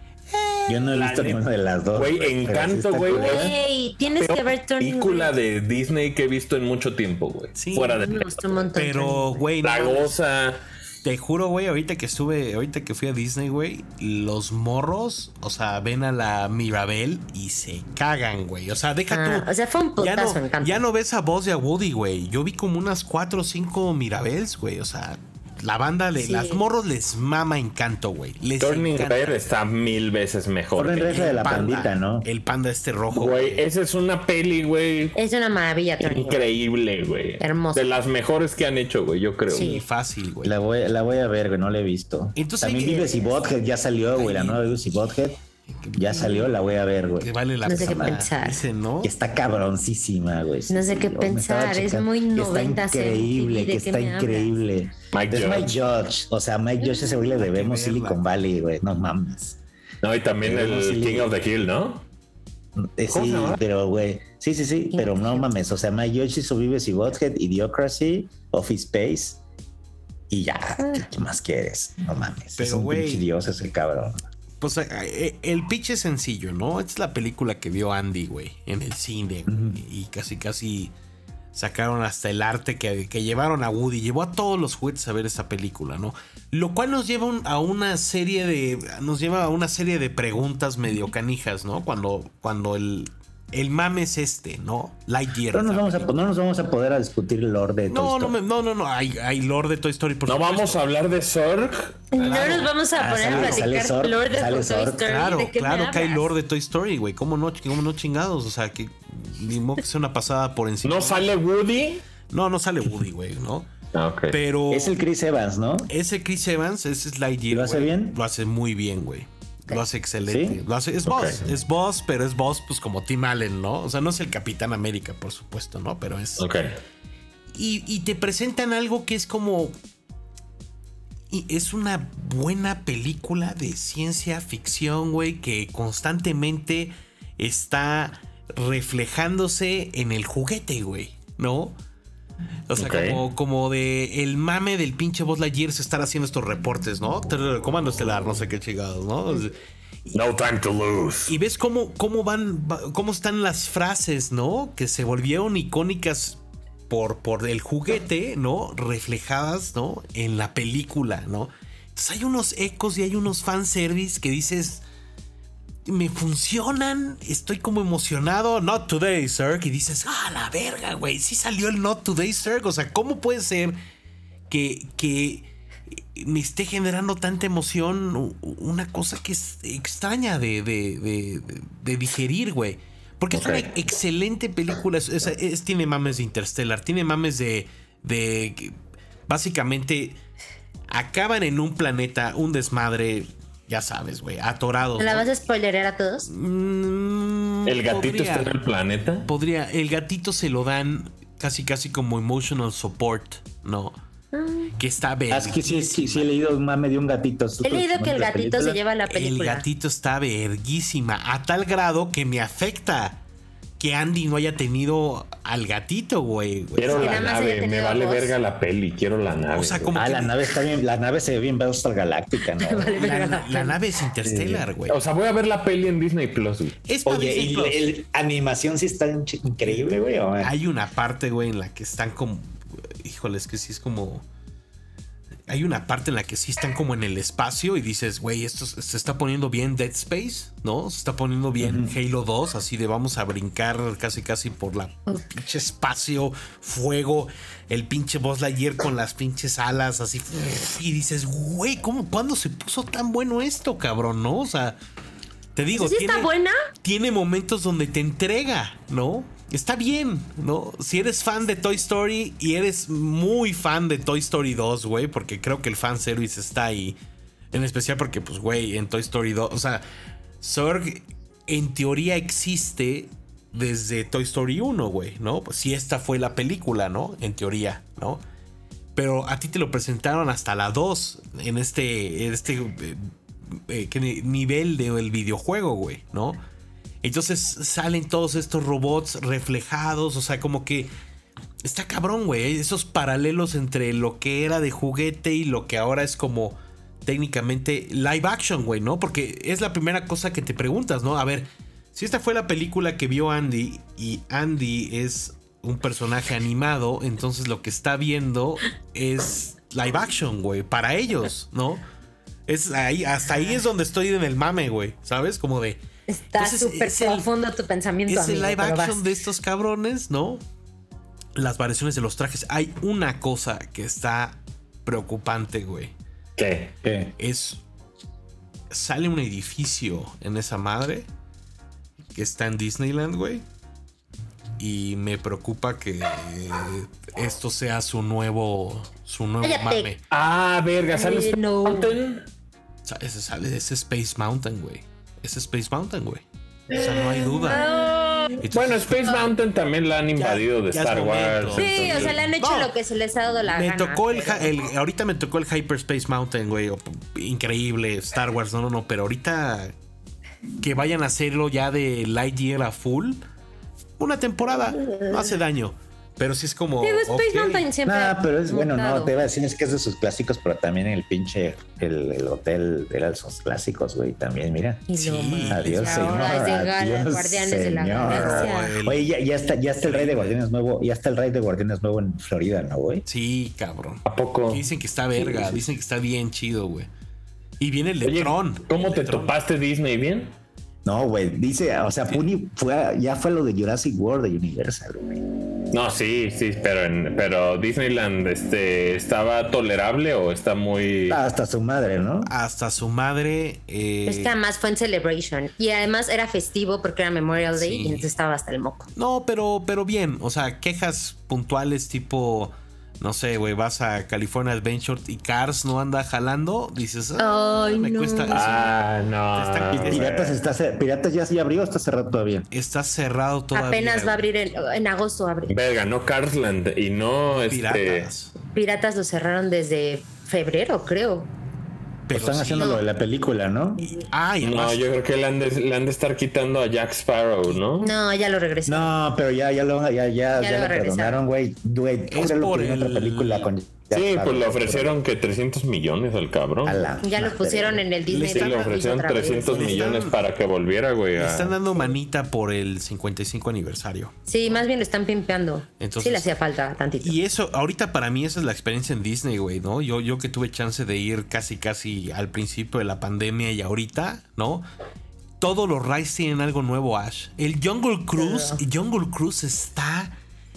Yo no he La visto neta. ninguna de las dos. Güey, pero sí Encanto, está güey, culera. güey. Ey, tienes que ver Turning Película Red. de Disney que he visto en mucho tiempo, güey. Sí. Fuera de Me gustó un montón. Pero, güey, no la mames. goza. Te juro, güey, ahorita que estuve, ahorita que fui a Disney, güey, los morros, o sea, ven a la Mirabel y se cagan, güey. O sea, deja Ah, tú. o sea, fue un ya putazo, no, Encanto. ya no ves a vos y a Woody, güey. Yo vi como unas cuatro o cinco Mirabels, güey. O sea, la banda de Sí. las morros les mama encanto, güey. Les Turning encanta. Red está mil veces mejor. Turning Red güey. es la de la Panda, pandita, ¿no? El panda este rojo. Güey, esa es una peli, güey. Es una maravilla, Turning Red. Increíble, güey. Hermoso. De las mejores que han hecho, güey, yo creo. Sí. güey. Y fácil, güey. La voy, la voy a ver, güey, no la he visto. Entonces También hay que- Vives y Bothead ya salió, güey, la nueva Vives y Bothead ya salió, la voy a ver, güey. Que vale la No sé qué pena. pensar. Dice, ¿no? que está cabroncísima, güey. No sé qué Yo me estaba pensar, es checando muy que noventas Está el increíble, MTV, ¿de que qué está me hablas? increíble. Mike es Judge. Mike Judge. O sea, Mike Judge ese güey le debemos verla. Silicon Valley, güey. No mames. No, y también Pero sí el le- King of the Hill, ¿no? Eh, ¿Cómo se sí, llama? pero güey. Sí, sí, sí. Pero no mames. O sea, Mike Judge hizo Vives y Bothead, Idiocracy, Office Space. Y ya, ¿qué, qué más quieres? No mames. es Pero, un güey. pinche dios ese cabrón. Pues eh, eh, el pitch es sencillo, ¿no? Esta es la película que vio Andy, güey, en el cine. güey, Y casi, casi sacaron hasta el arte que, que llevaron a Woody. Llevó a todos los juguetes a ver esta película, ¿no? Lo cual nos lleva un- a una serie de. Nos lleva a una serie de preguntas medio canijas, ¿no? Cuando, cuando el. El mame es este, ¿no? Lightyear. No nos, la vamos a, película. no nos vamos a poder a discutir el lore de no, Toy no, Story. me- no, no, no. Hay, hay lore de Toy Story, por No supuesto. vamos a hablar de Zork. No nos vamos a Ah, poner sale- a sale platicar Zork, Lord de sale Toy Zork. Story. Claro, ¿de qué me claro que hay hablas? lore de Toy Story, güey. ¿Cómo no, cómo no chingados? O sea, que ni modo que sea una pasada por encima. No sale Woody. No, no sale Woody, güey, ¿no? Ah, ok. Pero Es el Chris Evans, ¿no? ese Chris Evans, ese Lightyear. ¿Lo hace güey, bien? Lo hace muy bien, güey. Lo hace excelente. ¿Sí? Lo hace, es Boss, es Boss, pero es Boss, pues como Tim Allen, ¿no? O sea, no es el Capitán América, por supuesto, ¿no? Pero es. Ok. y, y te presentan algo que es como... y es una buena película de ciencia ficción, güey, que constantemente está reflejándose en el juguete, güey, ¿no? O sea, Ok. como, como de el mame del pinche Buzz Lightyear se estar haciendo estos reportes, ¿no? Te- Comando estelar, no sé qué chingados, ¿no? No time to lose. Y ves cómo, cómo van, va- cómo están las frases, ¿no? Que se volvieron icónicas por, por el juguete, ¿no? Reflejadas, ¿no? En la película, ¿no? Entonces hay unos ecos y hay unos fanservice que dices. Me funcionan, estoy como emocionado. Not today, sir. Y dices, ah, la verga, güey. Sí salió el Not today, sir. O sea, ¿cómo puede ser que, que me esté generando tanta emoción u- u- una cosa que es extraña de, de- de- de- de digerir, güey. Porque Ok. es una excelente película. Es- es- es- tiene mames de Interstellar, tiene mames de. de que básicamente acaban en un planeta, un desmadre, ya sabes, güey, atorados. ¿La ¿no? vas a spoilerear a todos? Mm, ¿El gatito podría- está en el planeta? podría, el gatito se lo dan casi casi como emotional support, ¿no? Que está Ah, Es que sí, sí, sí he verguísima. leído un mame de un gatito. He leído que el gatito se lleva la El película. gatito está verguísima, a tal grado que me afecta que Andy no haya tenido al gatito, güey. güey. Quiero que nada la más haya nave, me tenido vale voz. verga la peli, quiero la nave. O sea, güey. como Ah, que la nave está bien, la nave se ve bien Galáctica, ¿no? la, Vale, verga la nave es interstellar, güey. O sea, voy a ver la peli en Disney Plus. güey. Es para Oye, Disney y Plus. la animación sí está en- increíble, güey. ¿o? Hay una parte, güey, en la que están como. Híjole, es que sí es como. Hay una parte en la que sí están como en el espacio y dices, güey, esto se se está poniendo bien Dead Space, ¿no? Se está poniendo bien Halo 2, así de vamos a brincar casi casi por la pinche espacio, fuego, el pinche Buzz Lightyear con las pinches alas, así. Y dices, güey, ¿cómo, cuándo se puso tan bueno esto, cabrón, no? O sea, te digo, ¿Sí está tiene- buena? tiene momentos donde te entrega, ¿no? Está bien, ¿no? Si eres fan de Toy Story y eres muy fan de Toy Story 2, güey, porque creo que el fan service está ahí. En especial porque, pues, güey, en Toy Story 2, o sea, Sorg en teoría existe desde Toy Story 1, güey, ¿no? Pues si esta fue la película, ¿no? En teoría, ¿no? Pero a ti te lo presentaron hasta la 2 en este, en este eh, eh, ¿qué ni- nivel del videojuego, güey, ¿no? Entonces salen todos estos robots reflejados, o sea, como que está cabrón, güey. Esos paralelos entre lo que era de juguete y lo que ahora es como técnicamente live action, güey, ¿no? Porque es la primera cosa que te preguntas, ¿no? A ver, si esta fue la película que vio Andy y Andy es un personaje animado, entonces lo que está viendo es live action, güey, para ellos, ¿no? Es ahí, hasta ahí es donde estoy en el mame, güey, ¿sabes? Como de... Está Entonces, súper es el- profundo tu pensamiento. Es el amigo, live ¿eh? pero action vas. de estos cabrones, ¿no? Las variaciones de los trajes. Hay una cosa que está preocupante, güey. ¿Qué? ¿Qué? Es. Sale un edificio en esa madre que está en Disneyland, güey. Y me preocupa que esto sea su nuevo. Su nuevo Cállate. mame. Ah, verga, ¿sales? Eh, no. O sea, ese sale ese Space Mountain, güey. Ese Space Mountain, güey. O sea, no hay duda. Entonces, Bueno, Space Mountain también la han invadido de ya es Star Wars. momento. Sí, o sea, le han hecho No. lo que se les ha dado la Me gana. tocó el, pero- hi- el- Ahorita me tocó el Hyperspace Mountain, güey. o- Increíble. Star Wars, no, no, no. Pero ahorita que vayan a hacerlo ya de Lightyear a full. Una temporada. No hace daño. Pero sí es como. Digo, Space ok. Mountain siempre. No, pero es bueno, no, montado. te iba a decir, es que es de sus clásicos, pero también el pinche, el, el hotel era de sus clásicos, güey, también, mira. Y lo Sí, mames, Adiós, y ahora señor, es de Gala, adiós, Guardianes de la señor. Galaxia. El- Oye, ya, ya está, ya está el rey de guardianes nuevo, ya está el rey de guardianes nuevo en Florida, ¿no, güey? Sí, cabrón. ¿A poco? Dicen que está verga. Dicen que está bien chido, güey. Y viene el de Oye, Tron. ¿cómo el de te Tron. topaste Disney bien? No, güey, dice, o sea, Puni fue, a- ya fue a lo de Jurassic World de Universal, güey. No, sí, sí, pero en, pero Disneyland este estaba tolerable o está muy Ah, Ah, Hasta su madre, ¿no? Hasta su madre. eh, Es que además fue en Celebration. Y además era festivo porque era Memorial Day Sí. y entonces estaba hasta el moco. No, pero, pero bien. O sea, quejas puntuales tipo. No sé, güey, vas a California Adventure y Cars no anda jalando, dices, ah, Ay, me no. cuesta. Ah, no. Está- güey. Piratas, está, cer- Piratas ya sí abrió, está cerrado todavía. Está cerrado todavía. Apenas va a abrir el- en agosto abre. Verga, no Carsland y no güey. este. Piratas. Piratas lo cerraron desde febrero, creo. Pues Pero están sí. haciendo lo de la película, ¿no? Ah, y No, más- yo creo que le han, de, le han de estar quitando a Jack Sparrow, ¿no? No, ya lo regresó. No, pero ya, ya lo, ya, ya, Ya ya lo lo regresaron. perdonaron, güey. Güey, Es ahora lo por pusieron en otra el- película con. sí, pues le ofrecieron que 300 millones al cabrón. A la Ya lo madre. pusieron en el Disney. Sí, le Channel ofrecieron otra vez. 300 Le están- millones para que volviera, güey. le a- están dando manita por el 55 aniversario. Sí, más bien lo están pimpeando. Entonces- sí le hacía falta tantito. Y eso, ahorita para mí esa es la experiencia en Disney, güey, ¿no? Yo, yo que tuve chance de ir casi, casi al principio de la pandemia y ahorita, ¿no? Todos los rides tienen algo nuevo, Ash. El Jungle Cruise, Jungle Cruise está...